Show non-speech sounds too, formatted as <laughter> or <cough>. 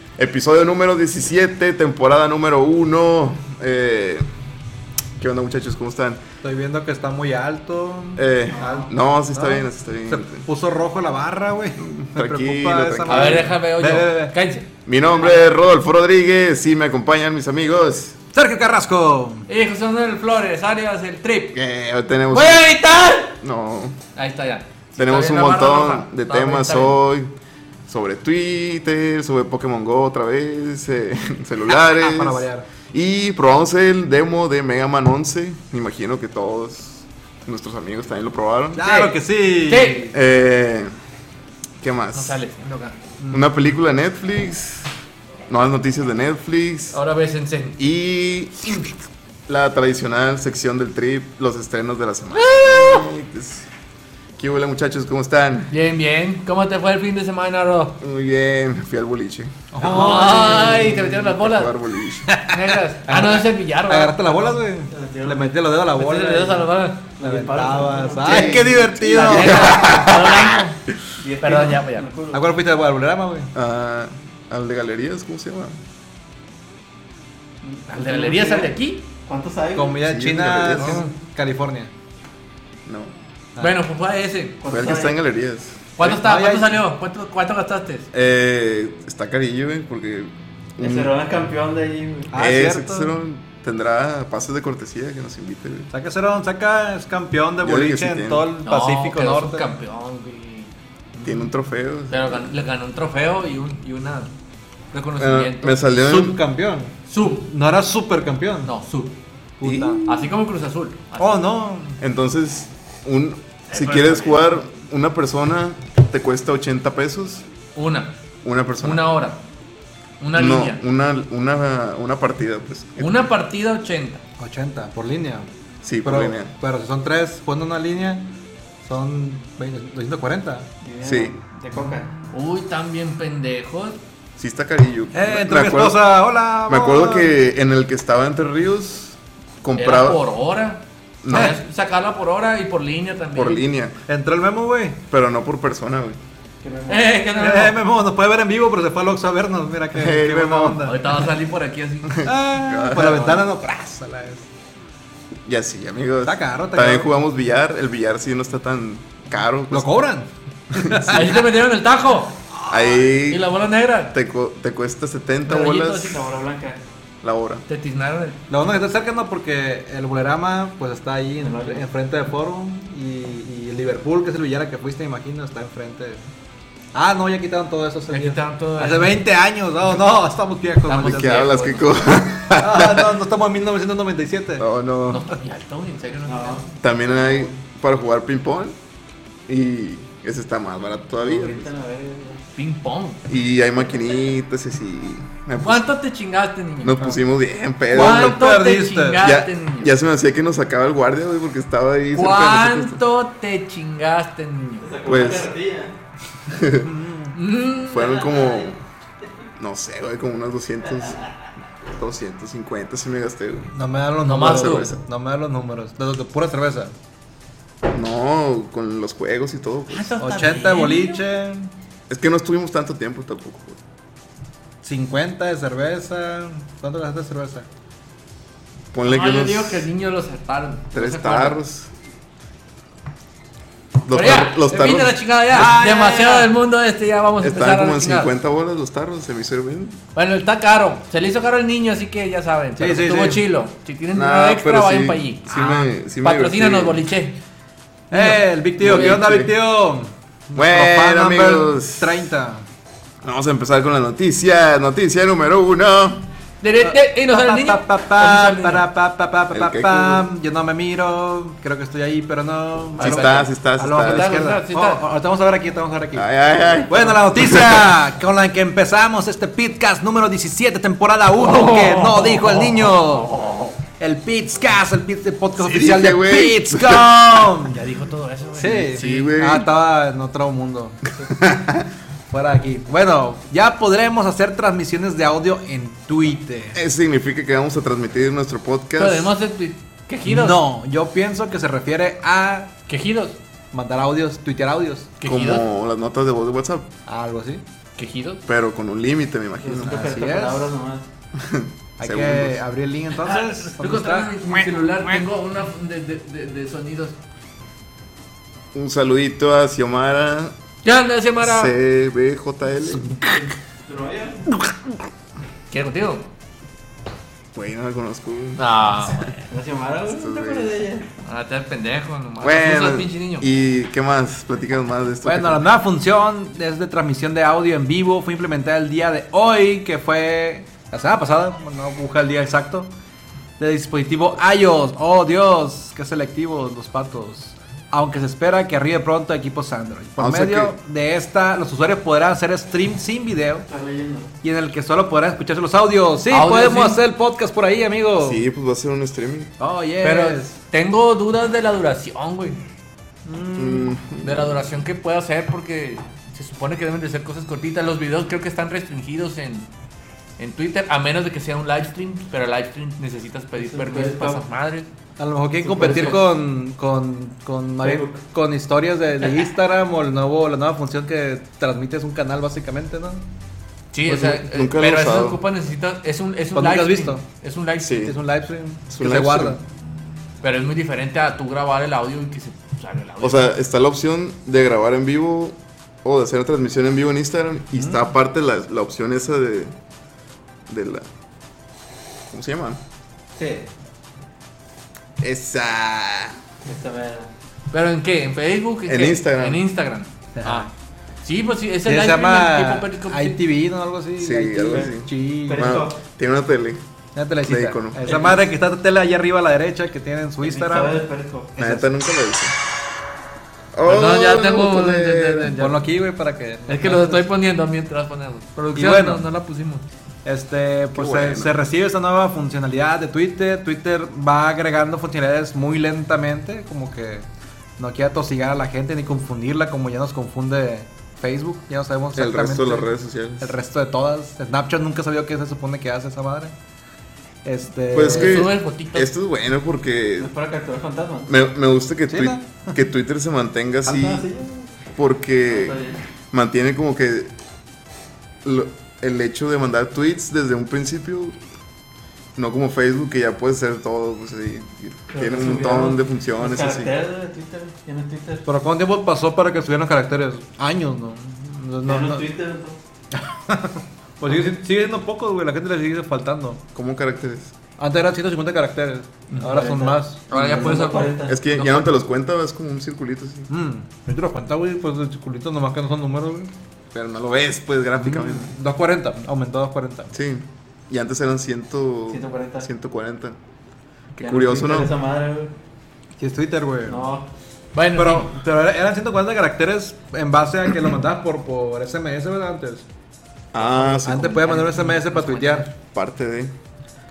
Episodio número 17, temporada número 1. Eh, ¿Qué onda muchachos? ¿Cómo están? Estoy viendo que está muy alto. Eh, Alto. no, sí está No. bien, sí está bien. Se puso rojo la barra, güey. Me Tranquilo, preocupa esa tranquilo. A ver, madre. déjame oye. Ve, ve, ve. Cállense. Mi nombre es Rodolfo Rodríguez y me acompañan mis amigos. Sergio Carrasco. Y Eh, José Manuel Flores, Arias, el trip. Eh, hoy tenemos... ¡Voy a gritar! No, Ahí está ya. tenemos Está un bien la barra roja. montón de Está bien, temas está bien. hoy. Sobre Twitter, sobre Pokémon Go otra vez, eh, <laughs> celulares. Ah, Para variar. Y probamos el demo de Mega Man 11. Me imagino que todos nuestros amigos también lo probaron. Claro Sí. que sí. Sí. Eh, ¿Qué más? Mm. No sale. Una película de Netflix. Nuevas noticias de Netflix. Ahora ves en sen. Y la tradicional sección del trip, los estrenos de la semana. ¡Ah! ¿Qué hola muchachos? ¿Cómo están? Bien, bien. ¿Cómo te fue el fin de semana, Ro? Muy bien, fui al boliche. Ay, te metieron las bolas. Fui al <laughs> boliche. Negras. Ah, no, es el billar, ¿verdad? Agarraste las bolas, güey. Le metí los dedos a la bola. Metiste los dedos a las bolas. La aventabas. Sí. Ay, qué divertido. La neta, todo blanco. Perdón, ya, pues, ya. ¿A cuál fuiste al bolerama, güey? Ah, ¿Al de galerías? ¿Cómo se llama? ¿Al de galería sale de aquí? ¿Cuántos hay? güey? Comida Sí, china, galerías. sí, California. No. Ah. Bueno, pues fue ese. Fue el que está en galerías. ¿Cuánto Sí. está? Ay, ¿Cuánto ay. salió? ¿Cuánto, cuánto gastaste? Eh, está carillo, güey, porque... El Cerrón es campeón de ahí, güey. Ah, Eh, cierto. Cerón tendrá pases de cortesía que nos invite, güey. Saca Cerón, saca, es campeón de Yo digo que sí boliche tiene. en todo el Pacífico quedó Norte. subcampeón, güey. Tiene un trofeo. Ah, Pero gan- le ganó un trofeo y, un, y una Eh, reconocimiento. me salió en- Subcampeón. Sub. No era supercampeón. No, sub. Puta. Y- Así como Cruz Azul. Así. Oh, no. Entonces, un, si pero- quieres jugar una persona, te cuesta 80 pesos. Una. Una persona. Una hora. Una no, línea. Una, una, una partida, pues. Una partida 80. 80 por línea. Sí, por pero, línea. Pero si son tres, jugando una línea, son 20, 240. Dinero Sí. De coca. Uy, tan bien pendejos. Sí, está carillo. ¡Eh, Me- entró me mi acuerdo- esposa! ¡Hola! Me acuerdo vamos. que en el que estaba Entre Ríos, Era compraba por por, hora. No. Podías sacarla por hora y por línea también. línea, Entró el Memo, güey. pero no por persona, güey. Que me muero. <laughs> Eh, que no, no. Eh, Memo, nos puede ver en vivo, pero se fue al Oxxo a vernos. Mira qué, Hey, qué Memo. buena onda. Ahorita va a salir por <laughs> aquí así. Ah, por la ventana no pasa la vez. Y así, amigos. Está caro, está También caro. jugamos billar. El billar sí no está tan caro. pues. Lo cobran. Ahí te metieron el tajo. Ahí Y la bola negra. te, cu- te cuesta 70 Medallito, bolas así. Sabor a blanca. la hora. Te tiznaron el. Lo bueno que está cerca no, porque el Bolerama pues está ahí en- enfrente del Forum y, y el Liverpool, que es el Villara que fuiste, me imagino, está enfrente. Ah, no, ya quitaron todo eso. hace Ya días. quitaron todo Hace eso. 20 años, no, no, estamos viejos. Estamos ¿De maldita qué viejo, sea. hablas, güey. Kiko? Ah, no, no estamos en 1997. <laughs> no, no. No está muy alto, güey, en serio. No. No. También hay para jugar ping-pong. Y ese está más barato todavía. Ahorita la verga, Ping pong. Y hay maquinitas y así. Me pus- ¿Cuánto te chingaste, niño? Nos pusimos bien, pedo. güey. ¿Cuánto te perdiste? Ya, chingaste, niño? ya se me hacía que nos sacaba el guardia, güey, porque estaba ahí. cerca de nosotros. ¿Cuánto te chingaste, niño? güey. Pues- Sacó una cartilla. Mm, Fueron como, no sé, güey, como unos 200, 250 si me gasté, güey. No me dan los Nomás números. tú. No me dan los números. De, de pura cerveza. No, con los juegos y todo, pues. eso está 80 de bien. boliche, Es que no estuvimos tanto tiempo tampoco, güey. 50 de cerveza. ¿Cuánto gastaste de cerveza? Ponle No, que yo unos digo que el niño lo saltaron. tres No se acuerda. tarros. Los, Pero ya, tar- los se tarros pinta la chingada ya. Ah, ya, Demasiado ya, ya. del mundo este, ya vamos a empezar estaban a como la en chingada. 50 bolas los tarros, se me hizo bien. Bueno, está caro. Se le hizo caro al niño, así que ya saben. Sí, pero sí, estuvo sí. chilo. Si tienen Nah, dinero extra, pero vayan sí- para allí. sí me- sí me Patrocínanos, divertí. boliche. ¡Eh, el Big Tío! Muy ¿Qué bien, onda, sí. Big Tío? Bueno, Profan number amigos. 30. Vamos a empezar con la noticia, noticia número uno. De- de- de- Y nos sale el niño. Pa, pa, pa, Nos sale el pa, niño. para, pa, pa, pa, El pa, queco, pa. Yo no me miro. Creo que estoy ahí, pero no. Sí A lo- está, sí está, sí a lo- a la está. izquierda. Sí está. Oh, Ahorita vamos a ver aquí, ahorita vamos a ver aquí. Ay, ay, ay. Bueno, <laughs> la noticia con la que empezamos este podcast número 17, temporada 1, Oh. que no dijo el niño. El Pitscast, el, Pits- el podcast Sí, oficial dije, de güey. <laughs> Pitscom. Ya dijo todo eso, Sí, güey. Sí, güey. Ah, estaba en otro mundo. <laughs> Fuera de aquí. Bueno, ya podremos hacer transmisiones de audio en Twitter. Eso Eh, significa que vamos a transmitir nuestro podcast. Podemos hacer tweet- quejidos. No, yo pienso que se refiere a Quejidos. mandar audios, tuitear audios, Quejidos. Como las notas de voz de WhatsApp, algo así. Quejidos. pero con un límite, me imagino. Así es. palabras nomás. Hay Segundos. que abrir el link entonces. Yo ¿Dónde está? encontré en mi celular, tengo una de, de, de, de sonidos. Un saludito a Xiomara Ya, le hace Mara. CBJL. Pero vaya. ¿Quieres contigo? Güey, no la conozco. güey. No, La Xiomara, güey. Estos ¿Te acuerdas de ella? ahora te pendejo nomás. Bueno, Bueno, el pinche niño. ¿y qué más? Platícanos más de esto. Bueno, la nueva función es de transmisión de audio en vivo. Fue implementada el día de hoy, que fue la semana pasada. No busca el día exacto. De dispositivo iOS. Oh, Dios, qué selectivos los patos. Aunque se espera que arribe pronto a equipos Android. Por O sea medio de esta, los usuarios podrán hacer stream sin video Estás leyendo. y en el que solo podrán escucharse los audios. Sí, Audio, podemos sí. hacer el podcast por ahí, amigo. Sí, pues va a ser un streaming. Oh, yes. Pero tengo dudas de la duración, güey. Mm, De la duración que pueda hacer porque se supone que deben de ser cosas cortitas. Los videos creo que están restringidos en, en Twitter, a menos de que sea un live stream. Pero el live stream necesitas pedir Sí, permiso sí, para sí. esas madres. A lo mejor quieren Sí, competir parece. con, con, con, más bien Facebook. con historias de, de <laughs> Instagram o el nuevo, la nueva función que transmites un canal básicamente, ¿no? Sí, Pues o sea, nu- eh, nunca lo he pero eso usado. ocupa, necesitas. Es un, es un Pues nunca live has stream. visto. Es un live Sí. stream. Es un live stream Es que un se live guarda. Pero es muy diferente a tú grabar el audio y que se salga el audio. O sea, está la opción de grabar en vivo o de hacer transmisión en vivo en Instagram. Y está aparte la, la opción esa de. de la. ¿Cómo se llama? Sí. Esa. Esta verga. ¿Pero en qué? ¿En Facebook? En qué? Instagram. En Instagram. Ah. Sí, pues sí, es Sí, el se live llama stream tipo Periscope. ITV, ¿no? Algo así. Sí, ITV. algo así. Sí. Pero- Bueno, tiene una tele. Una telecita. de icono. Esa madre que está la tele allá arriba a la derecha que tiene en su Sabe Instagram. del Periscope. La Esa- neta nunca la hice. Oh, Perdón, ya no tengo- puedo ya- ya- leer. ya- ya- Ponlo aquí, güey, para que... Es que los estoy poniendo mientras ponemos. Producción, Y bueno. no, no la pusimos. Este, pues se- bueno. se, recibe esta nueva funcionalidad de Twitter. Twitter va agregando funcionalidades muy lentamente, como que no quiere atosigar a la gente ni confundirla como ya nos confunde Facebook. Ya no sabemos El resto de las exactamente redes sociales. El resto de todas. Snapchat nunca sabía qué se supone que hace esa madre. Este, Pues es que Sube fotitos. esto es bueno porque No es para capturar fantasmas. me, me gusta que, Sí, twi- que Twitter se mantenga así Fantasmas, sí. Ah, porque Está bien. mantiene como que lo- el hecho de mandar tweets desde un principio, no como Facebook que ya puede hacer todo, pues sí, y tiene un montón de funciones Los así. caracteres de Twitter. Tiene Twitter. Pero ¿cuánto tiempo pasó para que subieran los caracteres? Años, ¿no? No, no, Tiene no. Twitter, entonces. Pues sigue, sigue siendo poco, güey. La gente le sigue faltando. ¿Cómo caracteres? Antes eran 150 caracteres. Ahora son Cuarenta. más. Ahora ya Son puedes como sacar. 40. Es que ya no te los cuenta, es como un circulito así. Mmm, yo te lo cuenta, güey, pues el circulito nomás que no son números, güey. Pero no lo ves, pues, gráficamente. 240, aumentó a 240. Sí. Y antes eran 100, 140. 140. Qué Ya no curioso, Twitter ¿no? Esa madre, güey. Sí, es Twitter, güey. No. Bueno, Pero, pero era- eran 140 caracteres en base a que lo mandabas por, por SMS, ¿verdad? Antes. Ah, sí. Antes pues. podías mandar un SMS para tuitear. Parte de.